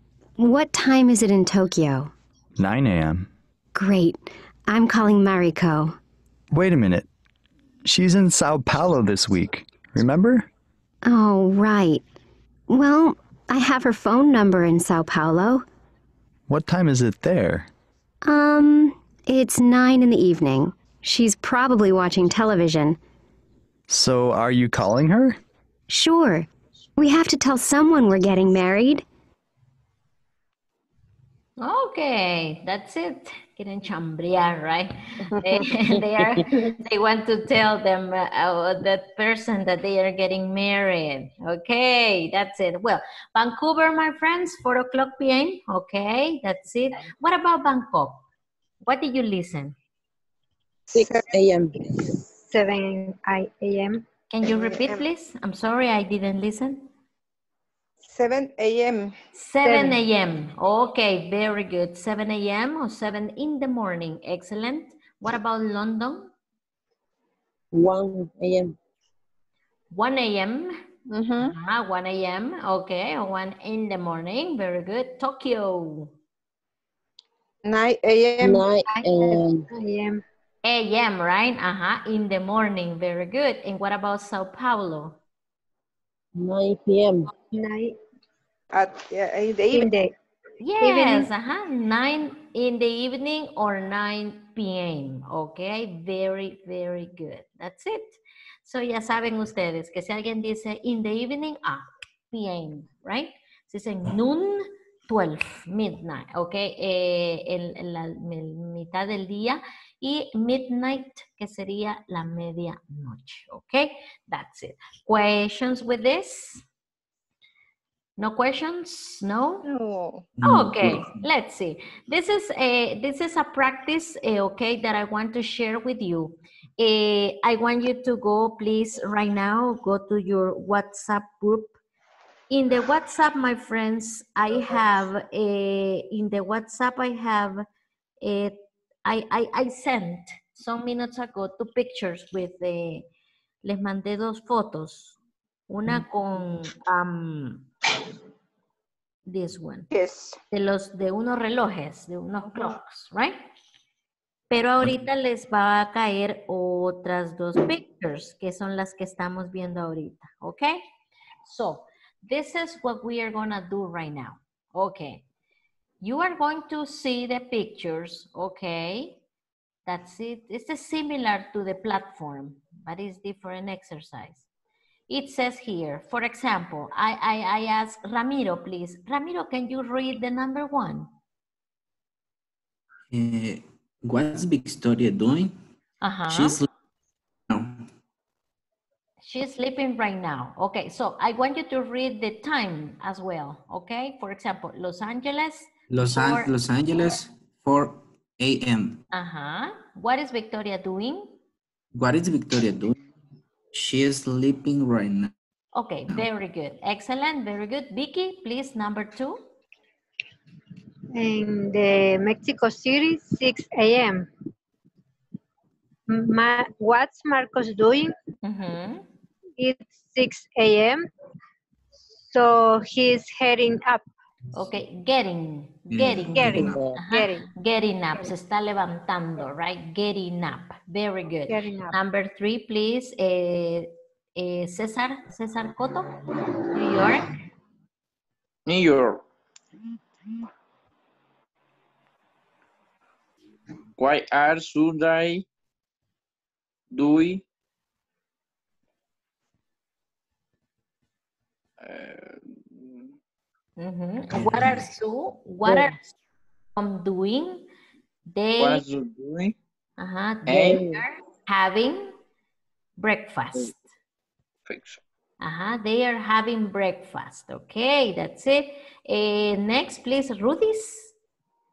What time is it in Tokyo? 9 a.m. Great. I'm calling Mariko. Wait a minute. She's in Sao Paulo this week. Remember? Oh, right. Well, I have her phone number in Sao Paulo. What time is it there? Um, it's nine in the evening. She's probably watching television. So are you calling her? Sure. We have to tell someone we're getting married. Okay, that's it. Quieren chambrear, right? they, they are. They want to tell them uh, uh, that person that they are getting married. Okay, that's it. Well, Vancouver, my friends, four o'clock p.m. Okay, that's it. What about Bangkok? What did you listen? 6 a.m. 7 a.m. Can you repeat, please? I'm sorry, I didn't listen. 7 a.m. 7 a.m. Okay, very good. 7 a.m. or 7 in the morning. Excellent. What about London? 1 a.m. 1 a.m. Mhm. Ah, 1 a.m. Okay, 1 in the morning. Very good. Tokyo. 9 a.m. 9 a.m. a.m. A.m., right? Uh-huh. In the morning. Very good. And what about Sao Paulo? 9 p.m. 9 At, yeah, in the in evening. the Yes, uh-huh. 9 in the evening or 9 p.m. Okay, very, very good. That's it. So ya saben ustedes que si alguien dice in the evening, ah, p.m., right? Si dicen noon, 12, midnight, okay? Eh, en, en la en mitad del día y midnight, que sería la medianoche, okay? That's it. Questions with this? No questions? No? No. Okay, let's see. This is a this is a practice, eh, okay, that I want to share with you. Eh, I want you to go, please, right now, go to your WhatsApp group. In the WhatsApp, my friends, I have a in the WhatsApp I have a I I, I sent some minutes ago two pictures with the les mandé dos fotos. Una con um, this one Yes. de los de unos relojes, de unos clocks, right? Pero ahorita les va a caer otras dos pictures, que son las que estamos viendo ahorita, okay? So, this is what we are gonna do right now. Okay. You are going to see the pictures, okay? That's it. This is similar to the platform, but it's different exercise. It says here, for example, I, I, I ask Ramiro, please. Ramiro, can you read the number one? Eh, what's Victoria doing? Uh-huh. She's now. She's sleeping right now. Okay, so I want you to read the time as well, okay? For example, Los Angeles. Los, An- Los Angeles, 4 a.m. Uh-huh. What is Victoria doing? What is Victoria doing? She is sleeping right now. Okay, very good. Excellent, very good. Vicky, please, number two. in the Mexico City 6 a.m. Ma what's Marcos doing? Mhm. It's 6 a.m. So he's heading up. Okay, getting, Yeah, getting, Getting. Ajá. Getting. Getting up, se está levantando, right? Getting up, very good. Up. Number three, please, eh, eh, César, César Coto, New York. New York. Why are Sunday doing? Uh, Mhm. What are Sue, what are some doing? They, what are you doing? ajá, they And- are having breakfast. Fix. Ajá, they are having breakfast. Okay, that's it. Eh, next, please, Rudis.